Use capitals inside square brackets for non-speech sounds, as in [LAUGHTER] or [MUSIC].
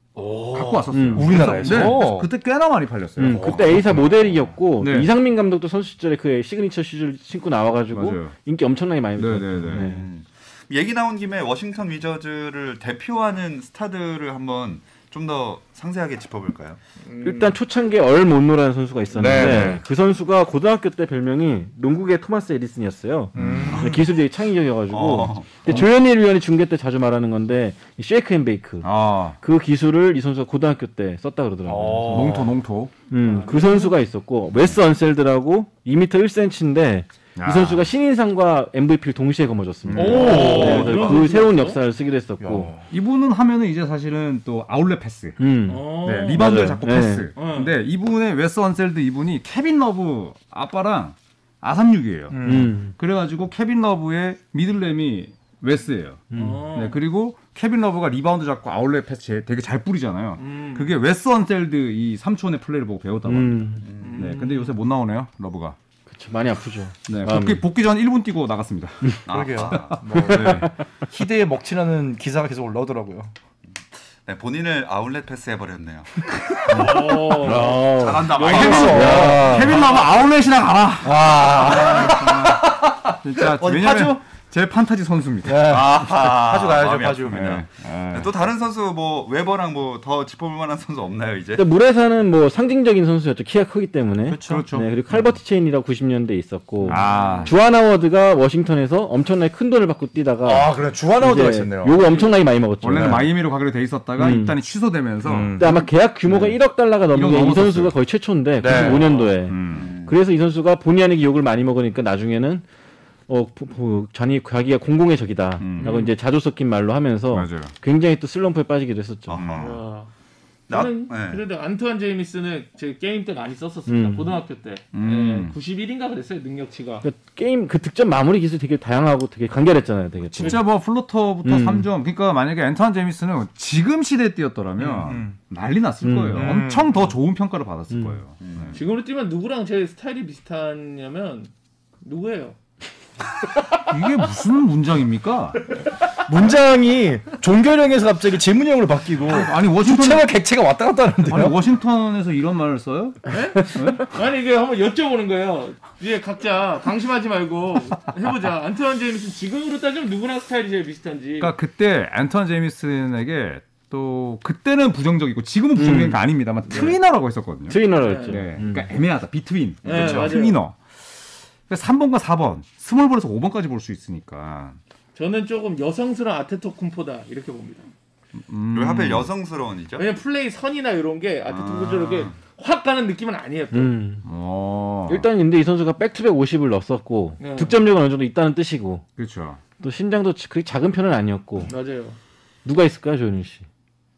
갖고 왔었어요. 음. 우리나라에서? 네. 그때 꽤나 많이 팔렸어요. 음, 그때 A사 모델이었고 네. 이상민 감독도 선수 시절에 그 시그니처 슈즈를 신고 나와가지고 맞아요. 인기 엄청나게 많이 네, 받았어요. 네, 네. 음. 얘기 나온 김에 워싱턴 위저즈를 대표하는 스타들을 한번 좀 더 상세하게 짚어볼까요? 일단 초창기에 얼몬노라는 선수가 있었는데 네, 네. 그 선수가 고등학교 때 별명이 농구계 토마스 에디슨이었어요. 네, 기술적이 창의적이어가지고 어. 근데 조현일 위원이 중계 때 자주 말하는 건데 이 쉐이크 앤 베이크 아 그 기술을 이 선수가 고등학교 때 썼다 어. 그러더라고요. 농토 농토. 음, 그 선수가 있었고 웨스 언셀드라고 2m 1cm인데 아. 이 선수가 신인상과 MVP를 동시에 거머쥐었습니다. 오 네, 그래서 이런 그 분이요? 새로운 역사를 쓰기도 했었고. 이분은 하면은 이제 사실은 또 아울렛 패스. 음. 어. 네, 리바운드를 맞아요. 잡고 네. 패스. 응. 근데 이분의 웨스 언셀드 이분이 케빈 러브 아빠랑 아삼육이에요. 음. 그래가지고 케빈 러브의 미들램이 웨스예요. 음. 어. 네, 그리고 케빈 러브가 리바운드 잡고 아웃렛 패스 제- 되게 잘 뿌리잖아요. 음. 그게 웨스 언셀드 이 삼촌의 플레이를 보고 배웠다고 합니다. 음, 네, 근데 요새 못 나오네요, 러브가. 그쵸, 많이 아프죠. 네, 마음이. 복귀, 복귀 전 1분 뛰고 나갔습니다. 그러게요. 뭐, 네. [LAUGHS] 희대에 먹칠하는 기사가 계속 올라오더라고요. 네, 본인을 아울렛 패스 해버렸네요. 어. 잘한다. 케빈 러브 아웃렛이나 가라! 아, 아, 진짜, 어디 파주? 왜냐면 제 판타지 선수입니다. 아하, 파주 가야죠, 마음이 아픕니다. 파주. 네. 네. 네, 또 다른 선수 뭐 웨버랑 뭐 더 짚어볼 만한 선수 없나요 이제? 근데 물에서는 뭐 상징적인 선수였죠. 키가 크기 때문에. 그렇죠. 네, 그리고 칼버티 체인이라고 90년대 있었고 아, 주한 하워드가 워싱턴에서 엄청나게 큰 돈을 받고 뛰다가 아, 그래 주하나우드가 이제 있었네요. 욕을 엄청나게 많이 먹었죠. 원래는 네. 마이애미로 가기로 돼 있었다가 음. 입단이 취소되면서 음. 근데 아마 계약 규모가 1억 달러가 이거 넘는 게 이 네. 넘었었어요. 선수가 거의 최초인데 네. 95년도에 음. 그래서 이 선수가 본의 아니게 욕을 많이 먹으니까 나중에는 어, 보- 보- 자기 자기가 공공의 적이다라고 음. 이제 자주 섞인 말로 하면서 맞아요. 굉장히 또 슬럼프에 빠지기도 했었죠. 아하. 와. 나- 저는 네. 그래도 안투안 제이미스는 제 게임 때 많이 썼었습니다. 음. 고등학교 때. 음. 네, 91인가 그랬어요 능력치가. 그 게임 그 득점 마무리 기술 되게 다양하고 되게 간결했잖아요. 되게 진짜 뭐 플로터부터 음. 3점. 그러니까 만약에 앤턴 제임스는 지금 시대에 뛰었더라면 음. 난리 났을 음. 거예요. 음. 엄청 더 좋은 평가를 받았을 음. 거예요. 네. 지금으로 뛰면 누구랑 제 스타일이 비슷하냐면 누구예요? 이게 무슨 문장입니까? 문장이 종결형에서 갑자기 질문형으로 바뀌고 아니 워싱턴 주체와 객체가 왔다 갔다 하는데요. 아니 뭐, 워싱턴에서 이런 말을 써요? 아니 이게 한번 여쭤보는 거예요. 이제 각자 방심하지 말고 해보자. 안투안 제임스 지금으로 따지면 누구랑 스타일이 제일 비슷한지. 그러니까 그때 앤턴 제임슨에게 또 그때는 부정적이고 지금은 부정적인 게 아닙니다만 트위너라고 했었거든요. 트위너였죠. 네. 음. 그러니까 애매하다. 비트윈. 그렇죠. 네, 맞아요. 트위너. 그러니까 3번과 4번. 스몰볼에서 5번까지 볼 수 있으니까. 저는 조금 여성스러운 아테토쿤포다 이렇게 봅니다. 음. 음. 하필 여성스러운이죠? 왜냐면 플레이 선이나 이런 게 아. 아테토쿤포 이렇게 확 가는 느낌은 아니에요. 또. 음. 어. 일단 근데 이 선수가 백투백 50을 넣었었고 네. 득점력은 어느 정도 있다는 뜻이고 그렇죠. 또 신장도 지- 그렇게 작은 편은 아니었고 맞아요. 누가 있을까요, 조윤 씨?